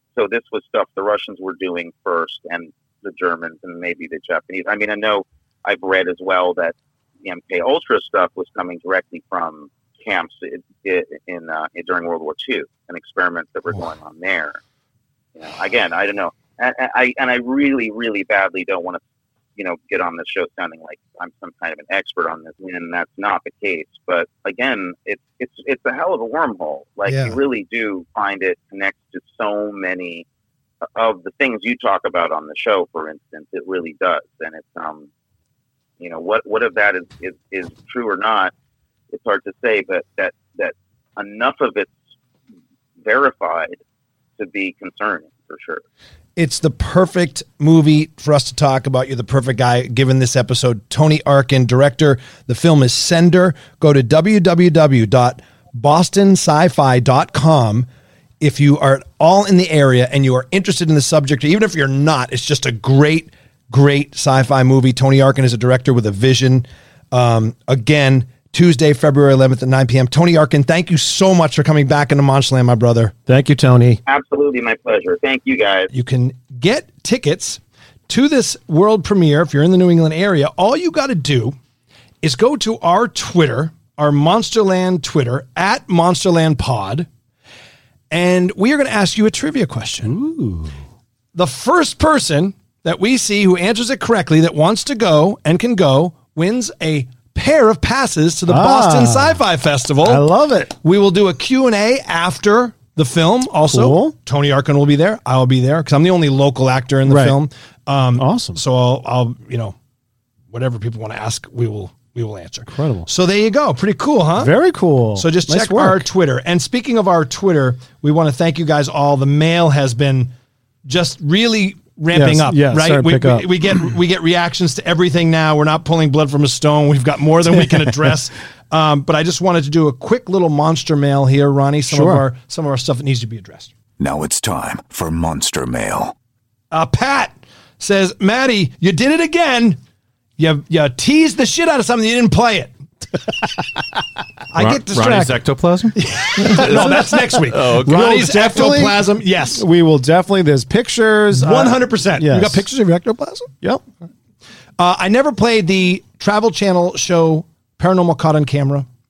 So this was stuff the Russians were doing first, and the Germans, and maybe the Japanese. I mean, I know I've read as well that the MK Ultra stuff was coming directly from camps in, in, uh, during World War II and experiments that were going on there. You know, again, I don't know, and, I and I really, really badly don't want to, you know, get on the show sounding like I'm some kind of an expert on this, and that's not the case. But again, it's it's it's a hell of a wormhole. Like Yeah. you really do find it connects to so many of the things you talk about on the show. For instance, it really does, and it's um, you know, what what of that is is, is true or not? It's hard to say, but that that enough of it's verified to be concerning for sure. It's the perfect movie for us to talk about. You're the perfect guy given this episode. Tony Arkin, director. The film is Sender. Go to www.bostonsci-fi.com if you are all in the area and you are interested in the subject, even if you're not, it's just a great, great sci-fi movie. Tony Arkin is a director with a vision. Um, again, Tuesday, February 11th at 9 p.m. Tony Arkin, thank you so much for coming back into Monsterland, my brother. Thank you, Tony. Absolutely, my pleasure. Thank you, guys. You can get tickets to this world premiere if you're in the New England area. All you got to do is go to our Twitter, our Monsterland Twitter, at Monsterland Pod, and we are going to ask you a trivia question. The first person that we see who answers it correctly that wants to go and can go wins a pair of passes to the Ah. Boston Sci-Fi Festival. I love it. We will do a Q&A after the film also. Cool. Tony Arkin will be there. I will be there because I'm the only local actor in the Right. film. Um, Awesome. So I'll, I'll, you know, whatever people want to ask, we will, we will answer. Incredible. So there you go. Pretty cool, huh? Very cool. So just Nice check work. our Twitter. And speaking of our Twitter, we want to thank you guys all. The mail has been just really ramping Yes, up, yeah, right? starting to We, up. we- we get we get reactions to everything now. We're not pulling blood from a stone. We've got more than we can address. um, but I just wanted to do a quick little monster mail here, Ronnie. Some Sure. of our some of our stuff that needs to be addressed. Now it's time for Monster Mail. Uh, Pat says, Maddie, you did it again. You you teased the shit out of something. You didn't play it. I Ron- get Ronnie's distracted. ectoplasm. no, that's next week. Oh, okay. Ronnie's We'll definitely- ectoplasm. Yes, We will definitely. There's pictures. uh, one hundred percent. You yes. got pictures of your ectoplasm? Yep. Uh, I never played the Travel Channel show Paranormal Caught on Camera.